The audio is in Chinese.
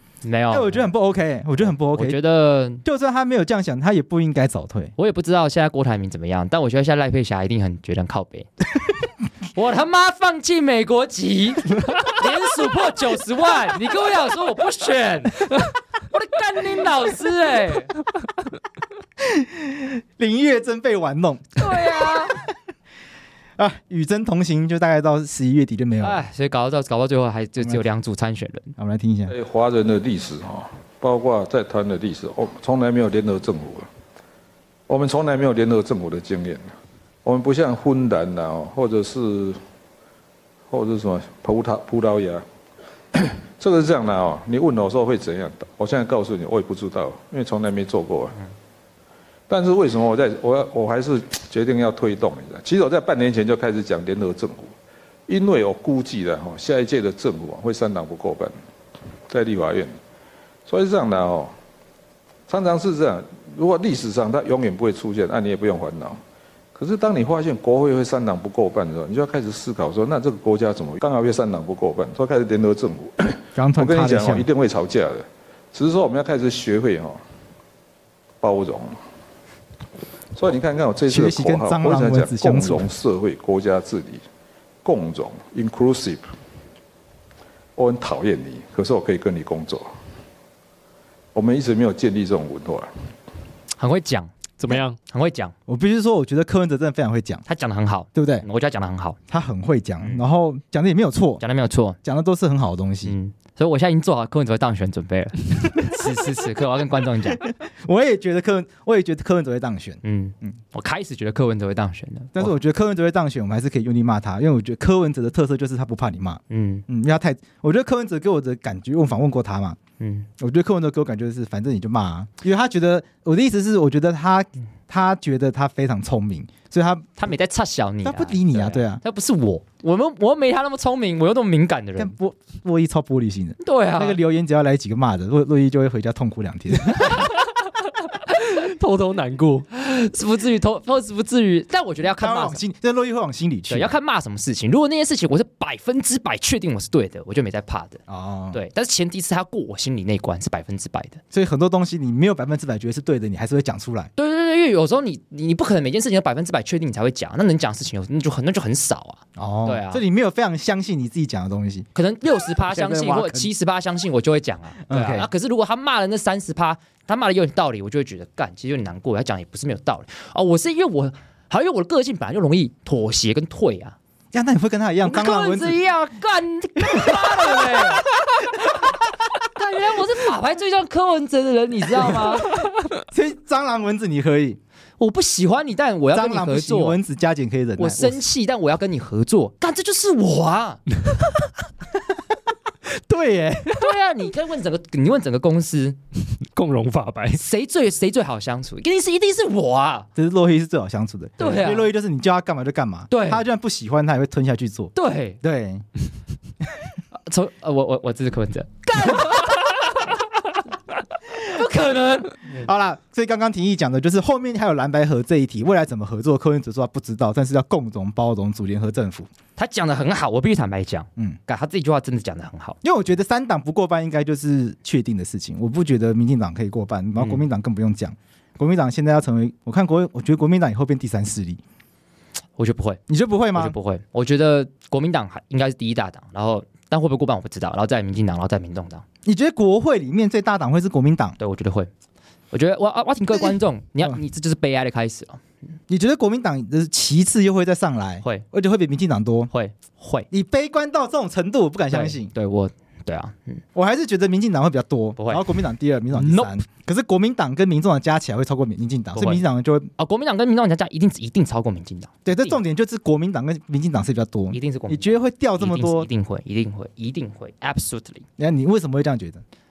没哦有，哎、我觉得很不 OK，、我觉得很不我 OK。觉得就算他没有这样想，他也不应该早退。我也不知道现在郭台铭怎么样，但我觉得现在赖佩霞一定很觉得很靠 北。我他妈放弃美 国籍，连数破九十万，你跟我讲说我 不选，我的干你老师哎、林月真被玩弄对呀、 啊！与真同行就大概到十一月底就没有啊，了。哎，所以搞到搞到最后还就只有两组参选人，好我们来听一下，哎，华人的历史哈，包括在台湾的历史，我们从来没有联合政府，啊我们从来没有联合政府的经验，啊我们不像芬兰呐、啊，或者是或者是什么葡萄葡萄牙， 这个是这样的哦。你问我说会怎样，我现在告诉你，我也不知道，因为从来没做过啊。但是为什么我在我要我还是决定要推动？你知道其实我在半年前就开始讲联合政府，因为我估计了哈，下一届的政府啊会三党不过半。在立法院，所以是这样的哦，常常是这样。如果历史上它永远不会出现，那、你也不用烦恼。可是当你发现国会会三党不过半的时候，你就要开始思考说，那这个国家怎么刚好会三党不过半？所以开始联合政府。刚我刚突跟然你卡了讲一哦，一下，定会吵架的，只是说我们要开始学会哦包容。所以你看看我这次的学习口跟号，蟑我螂想蚊子相讲共处荣社会、国家治理、共荣 （inclusive）。我很讨厌你，可是我可以跟你工作。我们一直没有建立这种文化。很会讲，怎么样？很会讲，我必须说，我觉得柯文哲真的非常会讲，他讲的很好，对不对？我觉得他讲的很好，他很会讲，嗯然后讲的也没有错，讲的没有错，讲的都是很好的东西。嗯，所以我现在已经做好柯文哲当选准备了， 此时此刻我要跟观众讲， 我也觉得柯文，我也觉得柯文哲会当选，嗯嗯，我开始觉得柯文哲会当选的，但是我觉得柯文哲会当选，我们还是可以用力骂他，因为我觉得柯文哲的特色就是他不怕你骂。嗯嗯，因为他太，我觉得柯文哲给我的感觉，我访问过他嘛，嗯，我觉得柯文哲给我感觉就是，反正你就骂、啊，因为他觉得我的意思是，我觉得他嗯他觉得他非常聪明，所以他他没在插小你、他啊，不理你啊，对啊，那不是我，我们我又没他那么聪明，我又那么敏感的但人。波洛伊超玻璃心的，对啊，那个留言只要来几个骂的，洛洛伊就会回家痛哭两 天。偷偷难过。是不至于偷，或是不至于，但我觉得要看他会骂往什么。心，那洛伊会往心里去对，要看骂什么事情。如果那件事情我是百分之百确定我是对的，我就没在怕的。哦，，对，但是前提是他要过我心里那一关是百分之百的。所以很多东西你没有百分之百觉得是对的，你还是会讲出来。对对对，因为有时候你你你不可能每件事情都百分之百确定你才会讲，那能讲的事情有那就很那就很少啊，哦，对啊所以你没有非常相信你自己讲的东西。可能六十趴相现在信挖或坑嗯者七十趴相信我就会讲啊。对啊 OK 啊可是如果他骂了那三十趴，他骂的有点道理，我就会觉得干，其实有点难过，他讲得也不是没有道理哦。我是因为我。还有因为我的个性本来就容易妥协跟退啊，呀，那你会跟他一样，跟蟑螂蚊一样干干妈的嘞！ 干原来我是法牌最像柯文哲的人，你知道吗？ 所以蟑螂蚊子你可以，我不喜欢你，但我要蟑跟你螂合不行，作。蚊子加减可以忍耐。我生气，但我要跟你合作。干，这就是我啊！ 对耶，对啊，你跟问整个，你问整个公司，共荣法白，谁最谁最好相处？一定是一定是我啊！这是洛伊是最好相处的。对因啊为洛伊就是你叫他干嘛就干嘛，对他就算不喜欢他也会吞下去做。对，对， 从呃，我我我支持柯文哲。干，不可可能？好啦，所以刚刚廷义讲的就是后面还有蓝白河这一题，未来怎么合作，柯文哲说他不知道，但是要共同包容组联合政府。他讲的很好，我必须坦白讲，嗯嗯，干他这句话真的讲的很好。因为我觉得三党不过半应该就是确定的事情，我不觉得民进党可以过半，然后国民党更不用讲。国民党现在要成为，我看国，我觉得国民党以后变第三势力，我觉得不会，你觉得不会我觉吗得？不会。我觉得国民党还应该是第一大党，然后但会不会过半我不知道，然后再来民进党，然后再民众党。你觉得国会里面最大党会是国民党？对，我觉得会。我觉得我我我请各位观众，你要嗯你这就是悲哀的开始哦了。你觉得国民党的其次又会再上来，会而且会比民进党多？会会，你悲观到这种程度，我不敢相信。对对我对啊，嗯，我还是觉得民进党会比较多，不会然后国民党第二，民进党第三。可是国民党跟民众党加起来会超过民进党，不所会以民进党就会啊，国民党跟民众党讲一定一定超过民进党，对。这定重点就是国民党跟民进党是比较多一。定是国嗯民你党觉得会掉哦这么一定是多一？定会，一定会，一定会，absolutely，那你为什么会这样觉得？